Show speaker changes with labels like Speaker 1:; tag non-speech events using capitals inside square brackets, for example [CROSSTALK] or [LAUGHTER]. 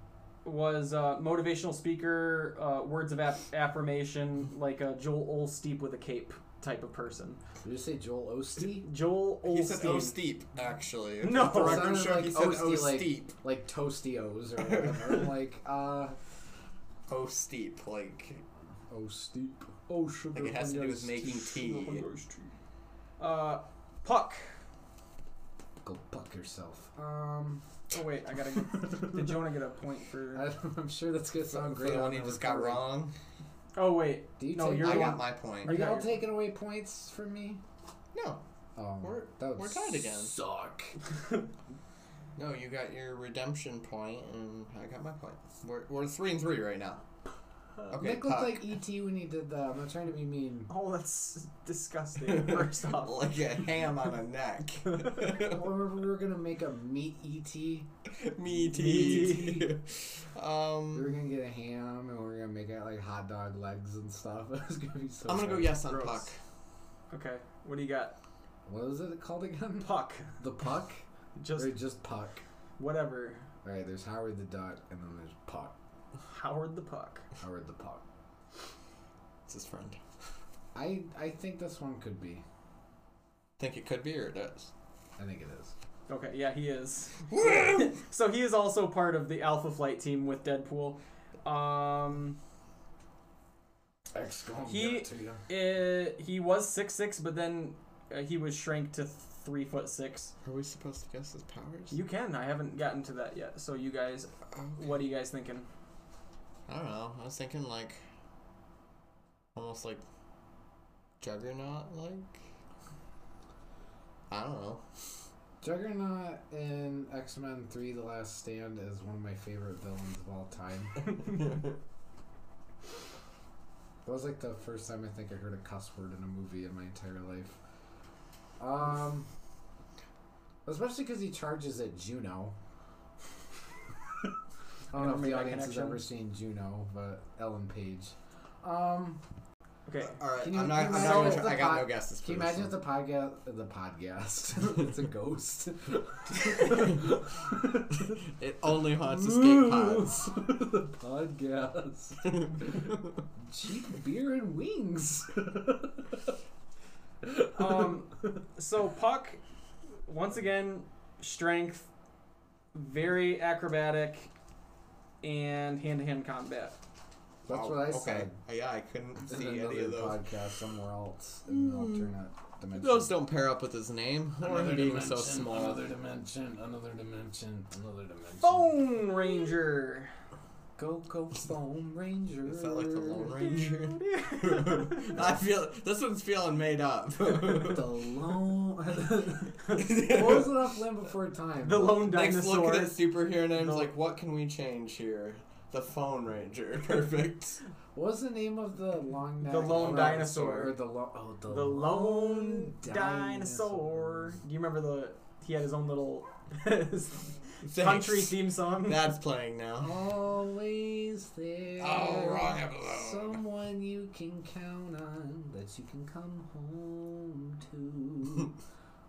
Speaker 1: was uh, motivational speaker, uh, words of aff- affirmation, like a Joel Olsteep with a cape type of person.
Speaker 2: Did you say Joel Osteen?
Speaker 1: Joel
Speaker 3: He said O
Speaker 1: Olsteep.
Speaker 3: steep, actually.
Speaker 1: No.
Speaker 3: the record
Speaker 2: Sounded
Speaker 3: show he
Speaker 2: like
Speaker 3: said
Speaker 2: O
Speaker 3: O
Speaker 2: steep, like-
Speaker 3: steep.
Speaker 2: like Toastios or
Speaker 3: [LAUGHS]
Speaker 2: whatever. like, uh,
Speaker 3: O steep, like
Speaker 2: oh, steep. Oh, sugar.
Speaker 3: Like, it has to do
Speaker 2: on
Speaker 3: with
Speaker 2: iced
Speaker 3: making tea.
Speaker 2: sugar on iced tea.
Speaker 1: Uh, Puck.
Speaker 2: Go fuck yourself. [LAUGHS] Um,
Speaker 1: Oh wait, I gotta. Get, did Jonah get a point for?
Speaker 2: [LAUGHS] I, I'm sure that's gonna sound
Speaker 3: for
Speaker 2: great.
Speaker 3: the
Speaker 2: on
Speaker 3: one he
Speaker 2: the
Speaker 3: just got
Speaker 2: recording.
Speaker 3: wrong.
Speaker 1: Oh wait,
Speaker 2: Do you
Speaker 1: no,
Speaker 2: take-
Speaker 1: you're
Speaker 2: I
Speaker 1: the
Speaker 3: I
Speaker 1: one.
Speaker 3: got my point.
Speaker 2: Are
Speaker 1: you got
Speaker 2: y'all
Speaker 1: your-
Speaker 2: taking away points from me?
Speaker 3: No,
Speaker 2: Oh,
Speaker 3: We're-
Speaker 2: that would
Speaker 3: we're tied again.
Speaker 2: Suck.
Speaker 3: no, you got your redemption point, and I got my point. We're, we're three and three right now. Okay,
Speaker 2: Nick looked
Speaker 3: Puck.
Speaker 2: like ET when he did that. I'm not trying to be
Speaker 3: [LAUGHS]
Speaker 2: mean.
Speaker 1: oh, that's disgusting. First off,
Speaker 3: like a ham on
Speaker 1: [LAUGHS]
Speaker 3: a neck.
Speaker 2: Or we were gonna make a E meat ET.
Speaker 3: Me tea. [LAUGHS] um,
Speaker 2: We were gonna get a ham and we were gonna make it like hot dog legs and stuff. [LAUGHS] It was gonna be so.
Speaker 3: I'm gonna go
Speaker 2: good.
Speaker 3: yes on
Speaker 1: Gross.
Speaker 3: puck.
Speaker 1: okay. What do you got?
Speaker 2: What was it called again? [LAUGHS]
Speaker 1: Puck.
Speaker 2: The puck?
Speaker 1: Just
Speaker 2: or just puck?
Speaker 1: whatever.
Speaker 2: All right, there's Howard the Duck, and then there's Puck.
Speaker 1: Howard the Puck.
Speaker 2: Howard the Puck.
Speaker 3: It's his friend.
Speaker 2: I I think this one could be.
Speaker 3: Think it could be or it is.
Speaker 2: I think it is.
Speaker 1: Okay, yeah, he is.
Speaker 3: Woo!
Speaker 1: [LAUGHS] so he is also part of the Alpha Flight team with Deadpool. Um,
Speaker 2: X going
Speaker 1: He- get
Speaker 2: to you.
Speaker 1: eh, he was six six, but then uh, he was shrank to three foot six.
Speaker 3: Are we supposed to guess his powers?
Speaker 1: You can. I haven't gotten to that yet. So you guys,
Speaker 3: Oh,
Speaker 1: what are you guys thinking?
Speaker 3: I don't know. I was thinking like almost like juggernaut like. I don't know.
Speaker 2: Juggernaut in X Men Three: The Last Stand is one of my favorite villains of all time. That was like the first time I think I heard a cuss word in a movie in my entire life. Um, especially because he charges at Juno. I don't know if
Speaker 1: Make
Speaker 2: the
Speaker 1: that
Speaker 2: audience has
Speaker 1: connection.
Speaker 2: ever seen Juno, but Ellen Page. Um,
Speaker 1: Okay.
Speaker 3: All right,
Speaker 2: Can you-
Speaker 3: I'm not.
Speaker 2: can
Speaker 3: I'm
Speaker 2: you
Speaker 3: not
Speaker 1: imagine
Speaker 3: gonna
Speaker 1: if
Speaker 3: try-
Speaker 2: the
Speaker 3: I got
Speaker 2: pot-
Speaker 3: no guesses. For
Speaker 2: can you
Speaker 3: this
Speaker 2: imagine if
Speaker 3: one.
Speaker 2: the podcast, the podcast, [LAUGHS] it's a ghost.
Speaker 3: [LAUGHS] It only haunts escape pods.
Speaker 2: the podcast,
Speaker 3: [LAUGHS]
Speaker 2: cheap beer and wings.
Speaker 3: [LAUGHS]
Speaker 1: Um, so Puck, once again, strength, very acrobatic, and hand to hand combat.
Speaker 2: That's
Speaker 3: Wow,
Speaker 2: what I
Speaker 3: Oh, okay.
Speaker 2: said.
Speaker 3: Yeah, I couldn't
Speaker 2: This is
Speaker 3: see any of
Speaker 2: another
Speaker 3: those. Mm.
Speaker 2: podcast somewhere else in an alternate dimension.
Speaker 3: Those don't pair up with his name or him being so small.
Speaker 2: Another dimension. Another dimension. Another dimension.
Speaker 1: Phone Ranger.
Speaker 2: Go go phone ranger.
Speaker 3: Is that like the Lone Ranger? [LAUGHS] I feel this one's feeling
Speaker 2: [LAUGHS]
Speaker 3: made up.
Speaker 2: The
Speaker 3: [LAUGHS]
Speaker 2: lone. [LAUGHS] what was it off Land Before Time?
Speaker 1: the lone
Speaker 3: Next,
Speaker 1: dinosaur.
Speaker 3: look at superhero names.
Speaker 1: No.
Speaker 3: Like, what can we change here? The Phone Ranger. [LAUGHS] Perfect.
Speaker 2: What was the name of the long neck?
Speaker 1: The lone dinosaur.
Speaker 2: Or the lo- oh, the,
Speaker 1: The lone dinosaur. Do you remember the? He had his own little [LAUGHS] country
Speaker 3: Thanks.
Speaker 1: theme song.
Speaker 3: That's
Speaker 2: [LAUGHS]
Speaker 3: playing now. [LAUGHS]
Speaker 2: Always there.
Speaker 3: Oh, wrong episode.
Speaker 2: Someone you can count on that you can come home
Speaker 3: [LAUGHS]
Speaker 2: to.